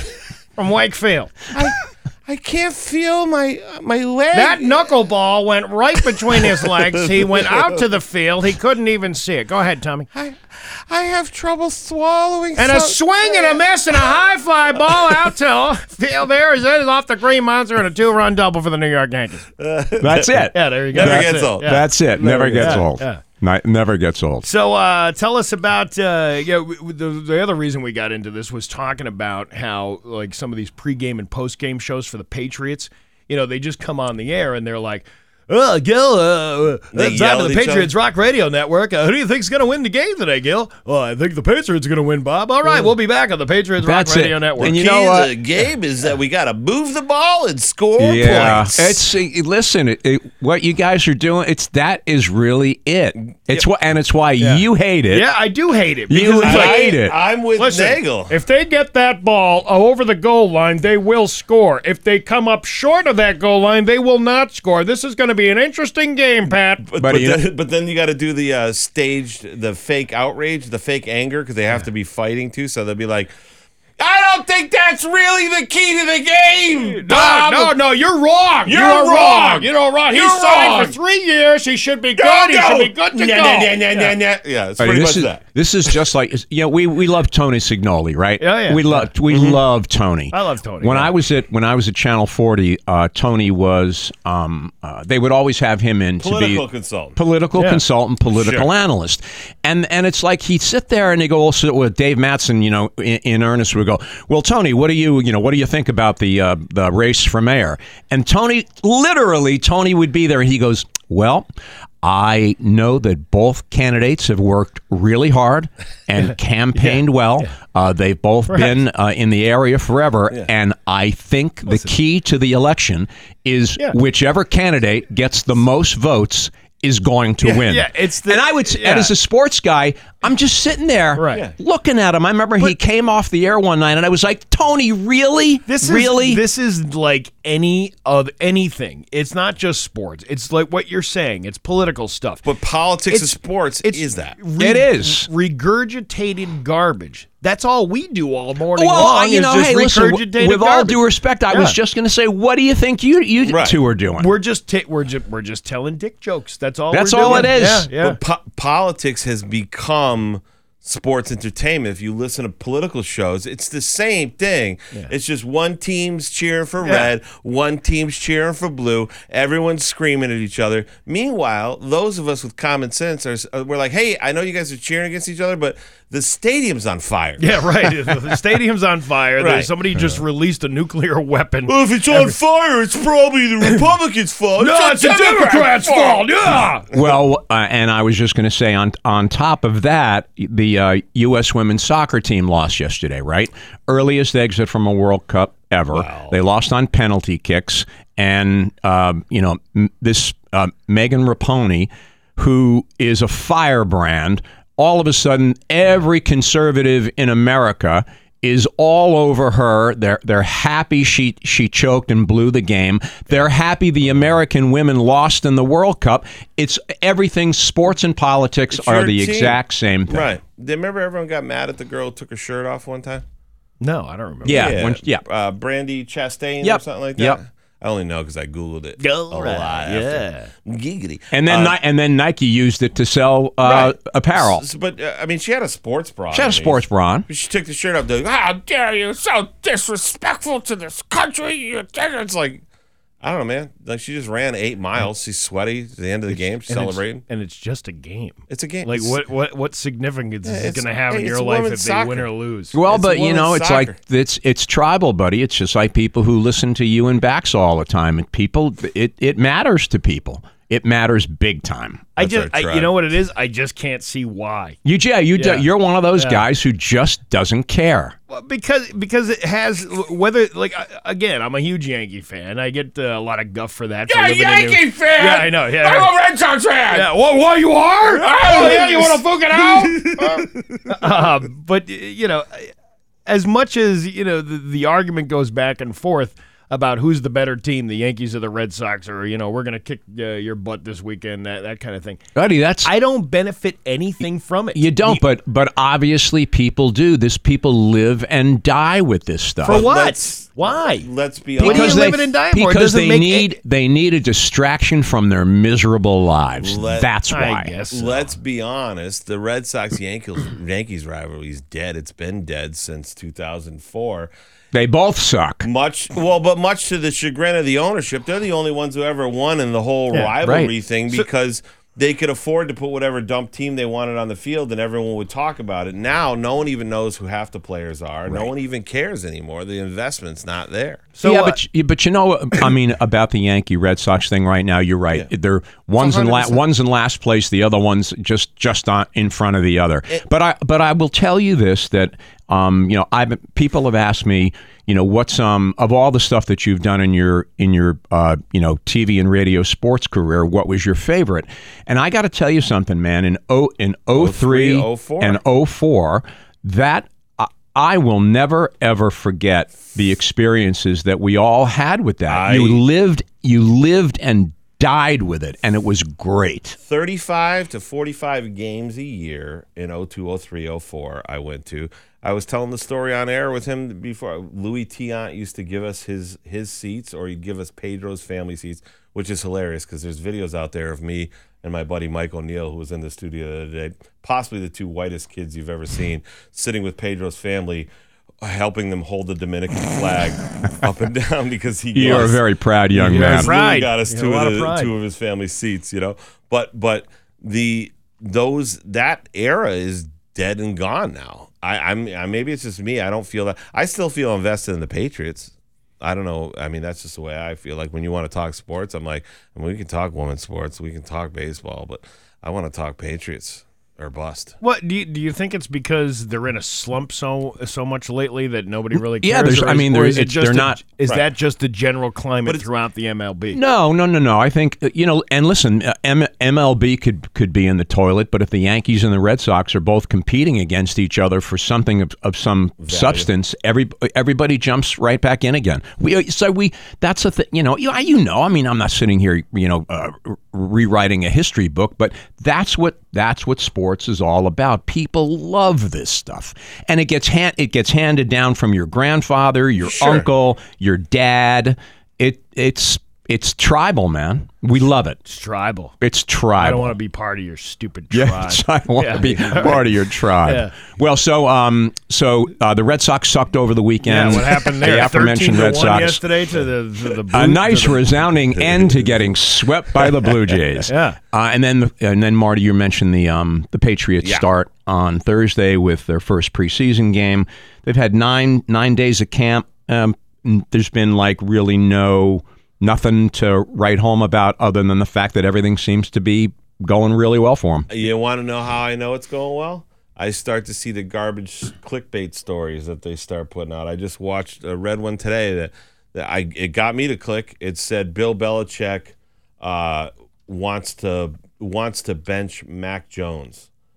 from Wakefield. I, I can't feel my uh, my leg. That knuckleball went right between his legs. He went out to the field. He couldn't even see it. Go ahead, Tommy. I, I have trouble swallowing. And a some- swing and a miss and a high fly ball out to field there is it is off the green monster and a two run double for the New York Yankees. That's it. Yeah, there you go. Never That's gets it. old. Yeah. That's it. Never, gets old. yeah. Ni- never gets old. So uh, tell us about uh, yeah. w- w- The, the other reason we got into this was talking about how like some of these pregame and postgame shows for the Patriots, you know, they just come on the air and they're like. Oh, Gil, uh, They that's yell time of the at each Patriots Rock Radio Network. Uh, who do you think's going to win the game today, Gil? Well, I think the Patriots are going to win, Bob. All right, we'll be back on the Patriots That's Rock it. Radio Network. And you know Key what? to the game is that we got to move the ball and score Yeah, points. it's eh, listen. It, it- what you guys are doing, it's that is really it. It's what, and it's why you hate it. yeah, I do hate it. you because I- hate it. I'm with Listen, Nagel. if they get that ball uh, over the goal line, they will score. If they come up short of that goal line, they will not score. This is going to be an interesting game, Pat. But, But but you know- then, but then you got to do the uh, staged, the fake outrage, the fake anger, because they have to be fighting too. So they'll be like, I don't think that's really the key to the game. Ah, No, no, no, you're wrong. You're you are wrong. wrong. You're wrong. He You're signed wrong. for three years. He should be good. He should be good to Nah, go. nah, nah, nah, nah, nah. Yeah, it's I mean, pretty much this is that. this is just like you know we we love Tony Signoli, right? Yeah, yeah, Mm-hmm. We loved we love Tony. I love Tony, When yeah. I was at when I was at Channel 40, uh, Tony was um, uh, they would always have him in Political to be consultant. political Yeah. consultant, political Sure. analyst, and and it's like he'd sit there and they go also with Dave Matson, you know, in, in earnest would go, well, Tony, what do you you know what do you think about the uh, the race for mayor? And Tony, literally, Tony would be there and he goes, well. I know that both candidates have worked really hard and campaigned well. Uh, they've both been uh, in the area forever. And I think the key to the election is Yeah. whichever candidate gets the most votes is going to win. yeah, it's the- and I would, s- yeah. and as a sports guy, I'm just sitting there Right. Yeah. looking at him. I remember he came off the air one night, and I was like, Tony, really, This is really, this is like any of anything. It's not just sports. It's like what you're saying. It's political stuff. But politics and It's- sports it's is that. re- It is. regurgitated garbage. That's all we do all morning well, long. you is know, just hey, listen. w- regurgitated With all garbage. due respect, I was Yeah. just going to say, what do you think you you Right. two are doing? we're just ta- we're just we're just telling dick jokes. That's all. That's we're all doing. it is. Yeah, yeah. But po- politics has become sports entertainment. If you listen to political shows, it's the same thing. It's just one team's cheering for red, one team's cheering for blue. Everyone's screaming at each other. Meanwhile, those of us with common sense are s- uh, we're like, "Hey, I know you guys are cheering against each other, but the stadium's on fire." Yeah, right. the stadium's on fire. Right. Somebody just released a nuclear weapon. Well, if it's on fire, it's probably the Republicans' fault. no, it's a Democrats' fault. Yeah. Well, uh, and I was just going to say on on top of that, the uh, U.S. women's soccer team lost yesterday, right? Earliest exit from a World Cup ever. They lost on penalty kicks, and um, you know m- this uh, Megan Raponi, who is a firebrand. All of a sudden, every conservative in America is all over her. They're they're happy she she choked and blew the game. They're happy the American women lost in the World Cup. It's everything. Sports and politics It's are your the team. exact same thing. Right. Remember, everyone got mad at the girl who took her shirt off one time. No, I don't remember. Yeah. when- yeah. Uh, Brandy Chastain Yep. or something like that. Yep. I only know because I googled it Go a right, lot. After. Giggity. And then Uh, Ni- and then Nike used it to sell uh, right. apparel. S- but uh, I mean, she had a sports bra. She had a underneath. sports bra. on. She took the shirt off. Like, How dare you? So disrespectful to this country. You dare-" It's like. I don't know, man. Like she just ran eight miles. She's sweaty. At the end of the game, she's celebrating. And it's just a game. It's a game. Like It's- what what what significance is it it's- going to have in it's your life if women's they win soccer. or lose? Well, It's but you know, women's it's soccer. like it's it's tribal, buddy. It's just like people who listen to you and backs all the time, and people. It it matters to people. It matters big time. I That's just our I, you tribe. know what it is. I just can't see why. You, yeah, you, Yeah. Do, you're one of those Yeah. guys who just doesn't care. Well, Uh, because because it has whether like I- again, I'm a huge Yankee fan. I get uh, a lot of guff for that. You're a Yankee fan. Yeah, I know. Yeah, I'm a Red Sox fan. Yeah, well, well you are. oh yeah, you want to fuck it out? uh, but you know, as much as you know, the, the argument goes back and forth about who's the better team, the Yankees or the Red Sox, or you know, we're gonna kick uh, your butt this weekend, that that kind of thing. Buddy, that's I don't benefit anything from it. you don't, but but obviously people do. This people live and die with this stuff. for what? Let's- Why? Let's be Because honest. you live it and die for? It because doesn't they make need they need a distraction from their miserable lives. Let- that's I why. guess. Let's be honest. The Red Sox Yankees Yankees rivalry is dead. It's been dead since 2004. They both suck. Much well, but much to the chagrin of the ownership, they're the only ones who ever won in the whole rivalry right. thing because they could afford to put whatever dump team they wanted on the field, and everyone would talk about it. Now, no one even knows who half the players are. No one even cares anymore. The investment's not there. So yeah, uh, but you, but you know, I mean, about the Yankee Red Sox thing right now. You're right. They're one's in la- one's in last place. The other one's just just on, in front of the other. but I but I will tell you this that um you know I people have asked me you know what's um of all the stuff that you've done in your in your uh you know TV and radio sports career what was your favorite? And I got to tell you something, man. In o in 03, 03, 04. and 04 that I- I will never ever forget the experiences that we all had with that. you lived you lived and died with it, and it was great. 35 to 45 games a year in 02, 03, 04 I went to. I was telling the story on air with him before. Louis Tiant used to give us his his seats, or he'd give us Pedro's family seats, which is hilarious because there's videos out there of me and my buddy Mike O'Neill, who was in the studio the other day, possibly the two whitest kids you've ever seen, sitting with Pedro's family, helping them hold the Dominican flag up and down because he You are a lost- very proud young He man. really Pride. got us You had two a lot of, of the- pride. two of his family seats, you know. But but the those that era is dead and gone now. I, I'm I, maybe it's just me. I don't feel that. I still feel invested in the Patriots. I don't know. I mean, that's just the way I feel. Like when you want to talk sports, I'm like, I mean, we can talk women's sports, we can talk baseball, but I want to talk Patriots or bust. What do you, do you think it's because they're in a slump so so much lately that nobody really cares? Yeah, there's- or I is- mean, or there- is it it's- just they're a- not- Is Right. that just the general But climate it's- throughout the MLB? No, no, no, no. I think uh, you know, and listen, uh, M- MLB could could be in the toilet, but if the Yankees and the Red Sox are both competing against each other for something of, of some substance, every everybody jumps right back in again. We uh, so we that's a thing. You know, you, I- you know. I mean, I'm not sitting here, you know, uh, r- rewriting a history book, but that's what that's what sports is all about. People love this stuff, and it gets hand, it gets handed down from your grandfather, your uncle, your dad. It it's it's tribal, man. We love it. It's tribal. It's I tribal. don't want to be part of your stupid yeah, tribe. I want Yeah. to be part of your tribe. Yeah. Well, so um, so uh, the Red Sox sucked over the Yeah, weekend. what happened there? The 13 aforementioned to Red 1 Sox. yesterday to the to the A Blue- nice to the- resounding end to getting swept by the Blue Jays. Yeah. Uh, and then and then Marty, you mentioned the um, the Patriots Yeah. start on Thursday with their first preseason game. They've had nine nine days of camp. Um, n- there's been like really no nothing to write home about other than the fact that everything seems to be going really well for them. You want to know how I know it's going well? I start to see the garbage clickbait stories that they start putting out. I just watched a red one today that, that I it got me to click. It said Bill Belichick uh, wants to wants to bench Mac Jones.